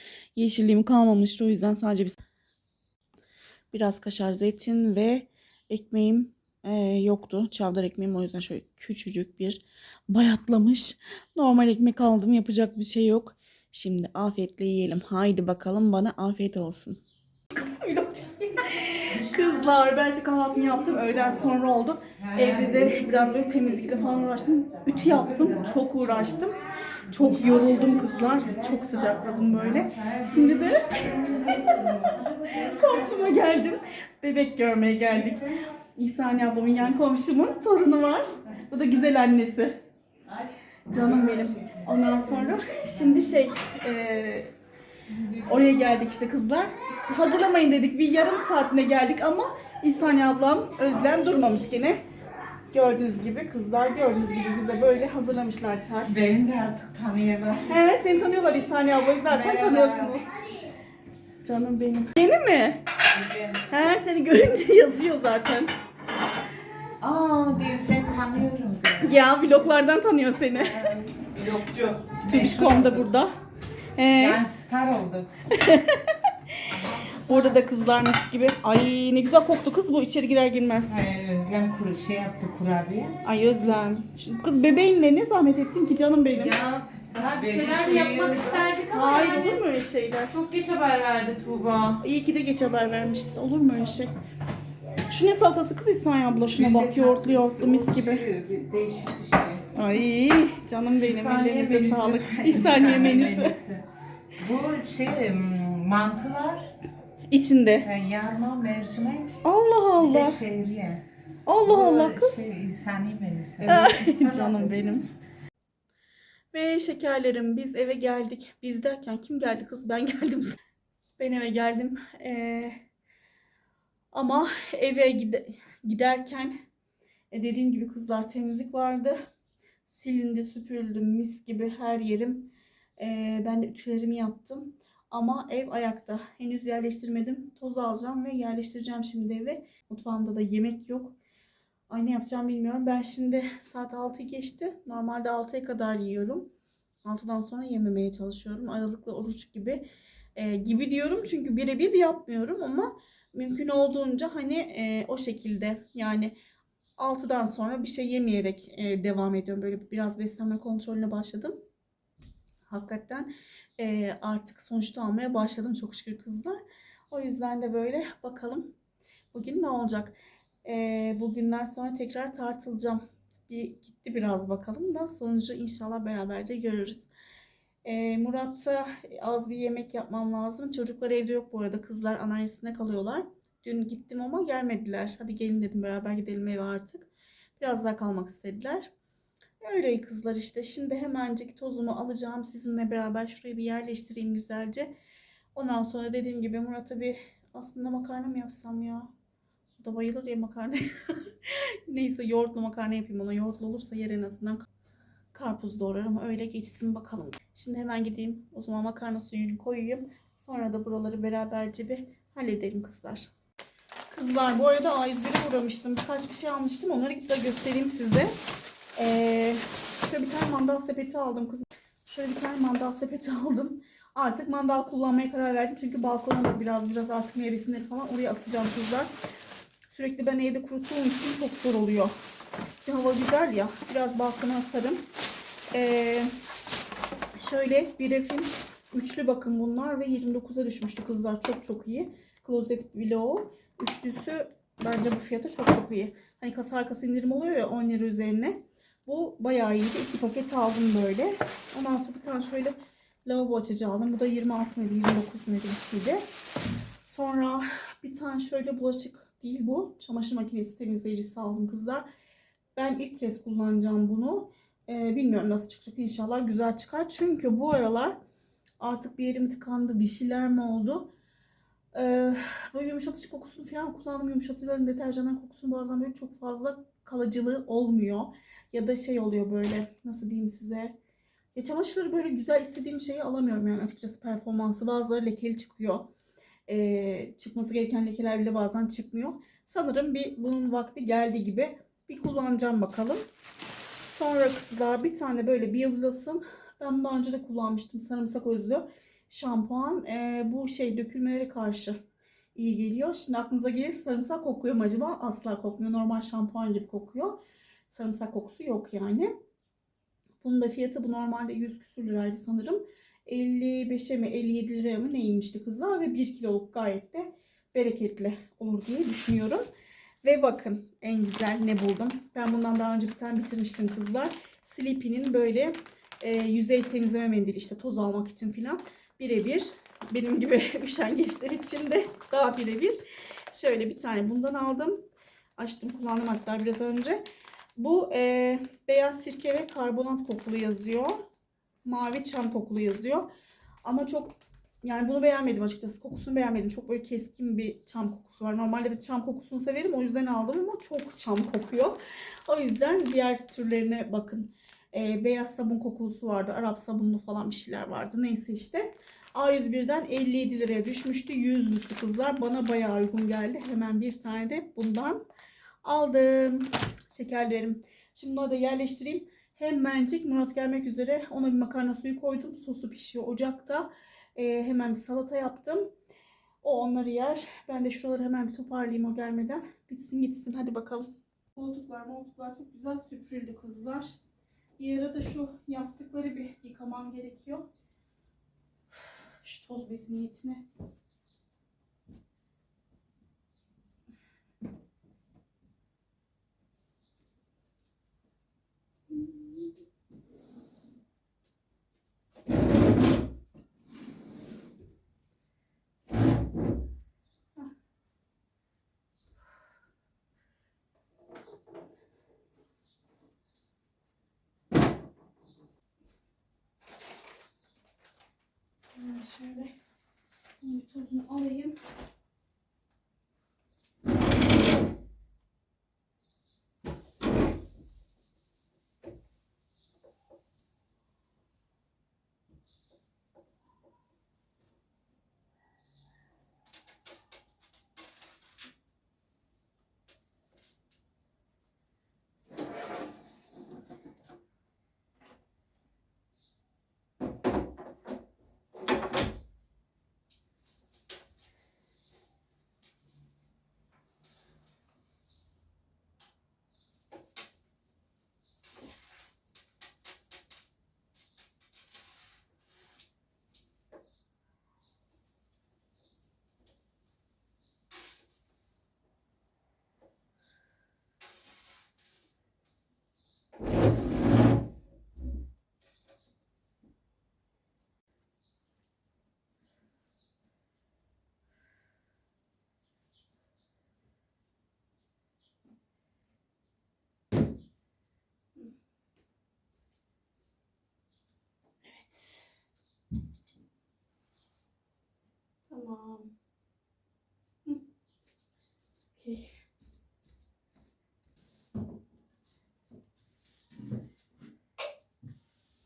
Yeşilliğim kalmamıştı o yüzden sadece bir biraz kaşar zeytin ve ekmeğim e, yoktu. Çavdar ekmeğim o yüzden şöyle küçücük bir bayatlamış. Normal ekmek aldım yapacak bir şey yok. Şimdi afiyetle yiyelim. Haydi bakalım bana afiyet olsun. Kızlar ben işte kahvaltımı yaptım. Öğleden sonra oldu. Evde de biraz böyle temizlikle falan uğraştım. Ütü yaptım. Çok uğraştım. Çok yoruldum kızlar. Çok sıcakladım böyle. Şimdi de komşuma geldim. Bebek görmeye geldik. İhsani ablamın yan komşumun torunu var. Bu da güzel annesi. Canım benim. Ondan sonra şimdi şey e, oraya geldik işte kızlar. Hazırlamayın dedik. Bir yarım saatine geldik ama İhsani ablam Özlem durmamış gene. Gördüğünüz gibi kızlar gördüğünüz gibi bize böyle hazırlamışlar çay. Beni de artık tanıyorlar. He seni tanıyorlar İhsani ablayı zaten Merhaba. tanıyorsunuz. Canım benim. Yeni mi? He seni görünce yazıyor zaten. Aa diyor sen tanıyorum diyor. Ya vloglardan tanıyor seni. Yokcu. Tübişkom da burada. Ee, Yani star olduk. orada da kızlar mis gibi. Ay ne güzel koktu kız bu içeri girer girmez. Ee, Özlem kuru şey yaptı kurabiye. Ay Özlem. Şu kız bebeğinle ne zahmet ettin ki canım benim. Ya daha bir Benim şeyler şey yapmak isterdik ama Hayır yani olur mu öyle şeyler? çok geç haber verdi Tuğba. İyi ki de geç haber vermişsin. Olur mu öyle şey? Şu ne salatası kız İhsan abla şuna bak yoğurtlu yoğurtlu mis gibi. Bir değişik bir şey. Ay canım benim ellerinize menüsü. sağlık. İhsaniye menüsü. Bu şey mantı var. İçinde. e, Yarma, mercimek Allah Allah. ve şehriye. Allah Bu Allah kız. Şey, insani menüsü. Ay, canım benim. Ve şekerlerim biz eve geldik. Biz derken kim geldi kız? Ben geldim. Ben eve geldim. Ee, ama eve gide- giderken e, dediğim gibi kızlar temizlik vardı. Silindi, süpürüldü, mis gibi her yerim. Ee, ben de ütülerimi yaptım. Ama ev ayakta. Henüz yerleştirmedim. Toz alacağım ve yerleştireceğim şimdi eve. Mutfağımda da yemek yok. Ay ne yapacağım bilmiyorum. Ben şimdi saat 6 geçti. Normalde 6'ya kadar yiyorum. 6'dan sonra yememeye çalışıyorum. Aralıklı oruç gibi. Ee, gibi diyorum çünkü birebir yapmıyorum ama mümkün olduğunca hani e, o şekilde yani 6'dan sonra bir şey yemeyerek e, devam ediyorum. Böyle biraz beslenme kontrolüne başladım. Hakikaten e, artık sonuçta almaya başladım çok şükür kızlar. O yüzden de böyle bakalım bugün ne olacak. Ee, bugünden sonra tekrar tartılacağım. Bir gitti biraz bakalım da sonucu inşallah beraberce görürüz. Ee, Murat'a az bir yemek yapmam lazım. Çocuklar evde yok bu arada. Kızlar anneannesinde kalıyorlar. Dün gittim ama gelmediler. Hadi gelin dedim beraber gidelim eve artık. Biraz daha kalmak istediler. Öyle kızlar işte. Şimdi hemencik tozumu alacağım. Sizinle beraber şurayı bir yerleştireyim güzelce. Ondan sonra dediğim gibi Murat'a bir aslında makarna mı yapsam ya? O da bayılır ya makarna. Neyse yoğurtlu makarna yapayım ona. Yoğurtlu olursa yer en azından karpuz doğrarım. Öyle geçsin bakalım. Şimdi hemen gideyim. O zaman makarna suyunu koyayım. Sonra da buraları beraberce bir halledelim kızlar. Kızlar bu arada A101'e uğramıştım. Birkaç bir şey almıştım. Onları da göstereyim size. Ee, şöyle bir tane mandal sepeti aldım kızım. Şöyle bir tane mandal sepeti aldım. Artık mandal kullanmaya karar verdim. Çünkü balkona da biraz biraz artık meyvesinleri falan oraya asacağım kızlar. Sürekli ben evde kuruttuğum için çok zor oluyor. Ki hava güzel ya. Biraz balkona asarım. Ee, şöyle bir refin üçlü bakın bunlar ve 29'a düşmüştü kızlar. Çok çok iyi. Closet Below. Üçlüsü bence bu fiyata çok çok iyi. Hani kasa arkası indirim oluyor ya 10 lira üzerine. Bu bayağı iyiydi. İki paket aldım böyle. Ondan sonra bir tane şöyle lavabo açıcı aldım. Bu da 26 mıydı 29 muydu bir şeydi. Sonra bir tane şöyle bulaşık değil bu. Çamaşır makinesi temizleyicisi aldım kızlar. Ben ilk kez kullanacağım bunu. Ee, bilmiyorum nasıl çıkacak inşallah güzel çıkar. Çünkü bu aralar artık bir yerim tıkandı bir şeyler mi oldu. Ee, böyle yumuşatıcı kokusunu falan kullandım. Yumuşatıcıların deterjanların kokusunu bazen böyle çok fazla kalıcılığı olmuyor. Ya da şey oluyor böyle nasıl diyeyim size. Ya çamaşırları böyle güzel istediğim şeyi alamıyorum yani açıkçası performansı. Bazıları lekeli çıkıyor. e, çıkması gereken lekeler bile bazen çıkmıyor. Sanırım bir bunun vakti geldi gibi. Bir kullanacağım bakalım. Sonra kızlar bir tane böyle Bioblossom. Ben bunu daha önce de kullanmıştım. Sarımsak özlü şampuan. E, bu şey dökülmelere karşı iyi geliyor. Şimdi aklınıza gelir sarımsak kokuyor mu acaba? Asla kokmuyor. Normal şampuan gibi kokuyor. Sarımsak kokusu yok yani. Bunun da fiyatı bu normalde 100 küsür liraydı sanırım. 55'e mi 57 liraya mı neymişti kızlar ve 1 kiloluk gayet de bereketli olur diye düşünüyorum. Ve bakın en güzel ne buldum. Ben bundan daha önce bir tane bitirmiştim kızlar. Sleepy'nin böyle e, yüzey temizleme mendili işte toz almak için filan birebir. Benim gibi üşengeçler için de daha birebir. Şöyle bir tane bundan aldım. Açtım kullandım hatta biraz önce. Bu e, beyaz sirke ve karbonat kokulu yazıyor. Mavi çam kokulu yazıyor. Ama çok yani bunu beğenmedim açıkçası. Kokusunu beğenmedim. Çok böyle keskin bir çam kokusu var. Normalde bir çam kokusunu severim. O yüzden aldım ama çok çam kokuyor. O yüzden diğer türlerine bakın. E, beyaz sabun kokusu vardı. Arap sabunlu falan bir şeyler vardı. Neyse işte. A101'den 57 liraya düşmüştü. Yüzlüsü kızlar. Bana bayağı uygun geldi. Hemen bir tane de bundan aldım. Şekerlerim. Şimdi bunları da yerleştireyim. Hemencik Murat gelmek üzere. Ona bir makarna suyu koydum. Sosu pişiyor ocakta. Ee, hemen bir salata yaptım. O onları yer. Ben de şuraları hemen bir toparlayayım o gelmeden. Bitsin gitsin. Hadi bakalım. Koltuklar, moltuklar çok güzel süpürüldü kızlar. Bir ara da şu yastıkları bir yıkamam gerekiyor. Şu toz bezi niyetine. Şöyle bunun tozunu alayım. Evet. Tamam. Hı. Okey.